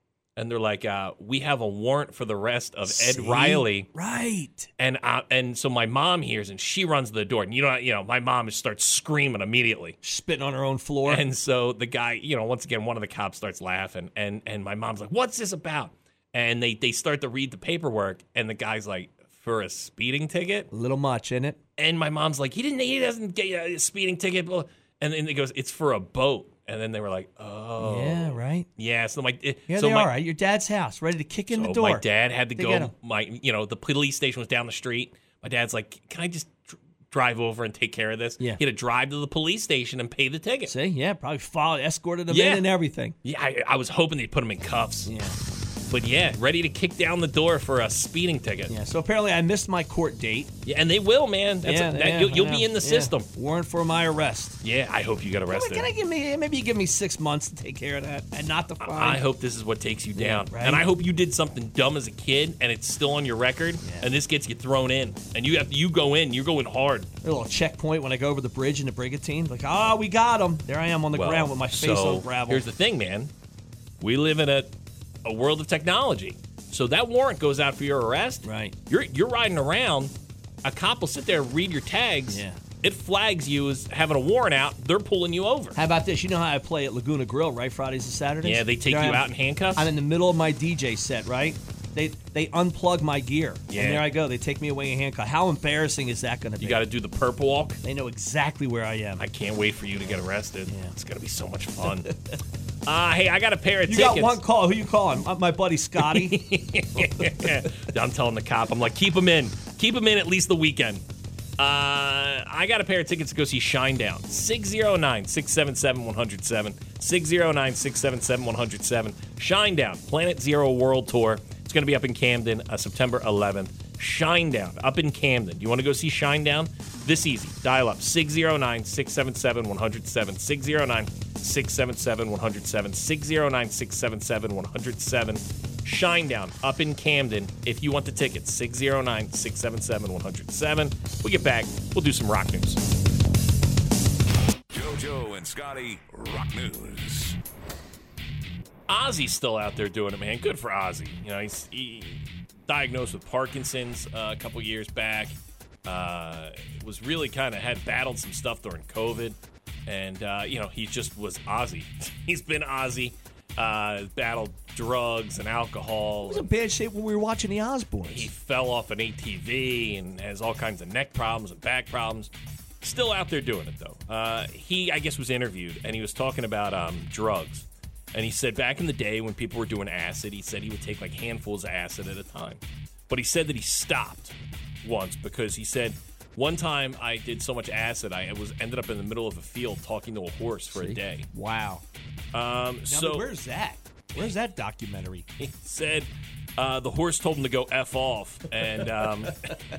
And they're like, uh, we have a warrant for the rest of Ed See? Riley. Right. And uh, and so my mom hears and she runs to the door. And you know, you know, my mom starts screaming immediately. Spitting on her own floor. And so the guy, you know, once again, one of the cops starts laughing, and and my mom's like, "What's this about?" And they they start to read the paperwork, and the guy's like, "For a speeding ticket." a little much, isn't it? and my mom's like, he didn't, he doesn't get a speeding ticket. blah. And then it goes, it's for a boat. And then they were like, oh, Yeah, right. yeah. So my, it- Here so they my, are at your dad's house, ready to kick in so the door. my dad had to They get 'em. go. My, you know, the police station was down the street. My dad's like, can I just dr- drive over and take care of this? Yeah. He had to drive to the police station and pay the ticket. See, yeah, probably followed, escorted him Yeah. in and everything. Yeah, I, I was hoping they'd put him in cuffs. Yeah. But yeah, ready to kick down the door for a speeding ticket. Yeah. So apparently, I missed my court date. Yeah, and they will, man. That's yeah, a, that, yeah, you'll you'll I be know. in the Yeah. system. Warrant for my arrest. Yeah, I hope you got Can I- arrested. Can I give me maybe you give me six months to take care of that and not the fine? I hope this is what takes you down. right. And I hope you did something dumb as a kid and it's still on your record and this gets you thrown in. And you have you go in, you're going hard. a little checkpoint when I go over the bridge in the Brigantine. Like, ah, we got him. There I am on the Well, ground with my face so on gravel. Here's the thing, man. We live in a a world of technology. So that warrant goes out for your arrest. Right. You're you're riding around, a cop will sit there and read your tags. Yeah. It flags you as having a warrant out. They're pulling you over. How about this? You know how I play at Laguna Grill, right? Fridays and Saturdays. Yeah, they take There you I'm- out in handcuffs. I'm in the middle of my DJ set, right? They they unplug my gear, Yeah. and there I go. They take me away in handcuffs. How embarrassing is that going to be? you got to do the purple walk. They know exactly where I am. I can't wait for you to get arrested. It's gonna be so much fun. uh, hey, I got a pair of you tickets. got one call. Who you calling? Uh, My buddy Scotty. I'm telling the cop. I'm like, keep him in. Keep him in at least the weekend. Uh, I got a pair of tickets to go see Shinedown. 609-677-107. 609-677-107. Shinedown, Planet Zero World Tour. It's going to be up in Camden, uh, September 11th. Shinedown, up in Camden. Do you want to go see Shinedown? This easy. Dial up 609-677-107. 609-677-107. 609-677-107. Shinedown up in Camden. If you want the tickets, 609 677 107. We get back. We'll do some rock news. JoJo and Scotty Rock News. Ozzy's still out there doing it, man. Good for Ozzy. You know, he's he diagnosed with Parkinson's uh, a couple years back. Uh, was really kind of had battled some stuff during COVID. And, uh, you know, he just was Ozzy. he's been Ozzy. Uh, battled drugs and alcohol. was in bad shape when we were watching the Osbournes. he fell off an ATV and has all kinds of neck problems and back problems. Still out there doing it though. Uh, he, I guess, was interviewed and he was talking about um, drugs. And he said back in the day when people were doing acid, he said he would take like handfuls of acid at a time. But he said that he stopped once because he said one time I did so much acid I was ended up in the middle of a field talking to a horse for a day. Wow. Um, Now, so where's that? Where's that documentary? he said uh, the horse told him to go f off, and um,